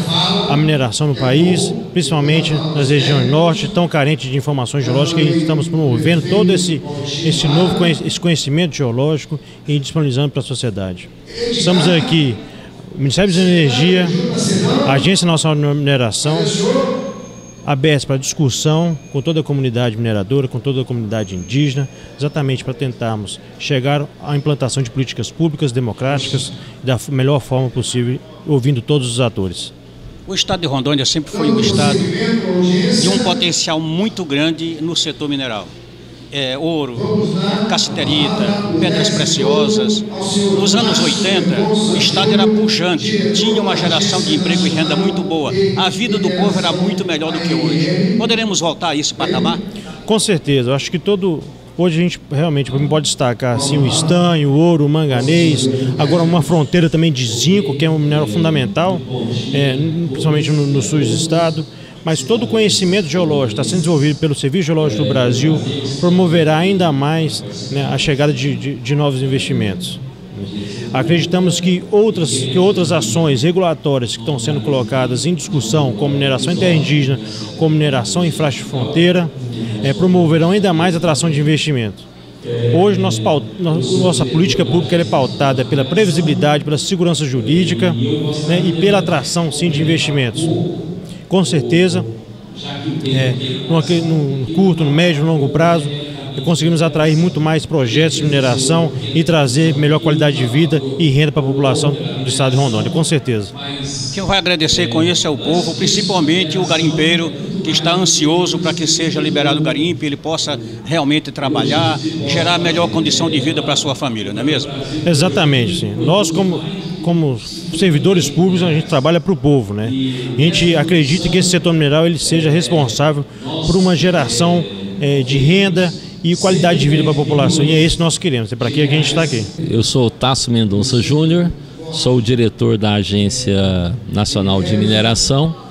a mineração no país, principalmente nas regiões norte, tão carentes de informações geológicas, e estamos promovendo todo esse, esse novo esse conhecimento geológico e disponibilizando para a sociedade. Estamos aqui, Ministério de Energia, Agência Nacional de Mineração, abertos para discussão com toda a comunidade mineradora, com toda a comunidade indígena, exatamente para tentarmos chegar à implantação de políticas públicas democráticas da melhor forma possível, ouvindo todos os atores. O estado de Rondônia sempre foi um estado de um potencial muito grande no setor mineral é, ouro, cassiterita, pedras preciosas. Nos anos 80, o Estado era pujante, tinha uma geração de emprego e renda muito boa. A vida do povo era muito melhor do que hoje. Poderemos voltar a esse patamar? Com certeza. Acho que todo Hoje a gente realmente pode destacar assim, o estanho, o ouro, o manganês, agora uma fronteira também de zinco, que é um minério fundamental, é, principalmente no, no sul do estado mas todo o conhecimento geológico está sendo desenvolvido pelo Serviço Geológico do Brasil promoverá ainda mais né, a chegada de, de, de, novos investimentos. Acreditamos que outras, que outras ações regulatórias que estão sendo colocadas em discussão, como mineração interindígena, como mineração em faixa fronteira, é, promoverão ainda mais a atração de investimento. Hoje, nossa, nossa política pública é pautada pela previsibilidade, pela segurança jurídica né, e pela atração, sim, de investimentos com certeza, é, no, curto, no médio e longo prazo, conseguimos atrair muito mais projetos de mineração e trazer melhor qualidade de vida e renda para a população do estado de Rondônia, com certeza. Quem vai agradecer com isso é o povo, principalmente o garimpeiro que está ansioso para que seja liberado o garimpo ele possa realmente trabalhar, gerar melhor condição de vida para a sua família, não é mesmo? Exatamente, sim. Nós, como, como servidores públicos, a gente trabalha para o povo, né? A gente acredita que esse setor mineral ele seja responsável por uma geração é, de renda e qualidade de vida para a população. E é isso que nós queremos, é para que a gente está aqui. Eu sou Tasso Mendonça Júnior, sou o diretor da Agência Nacional de Mineração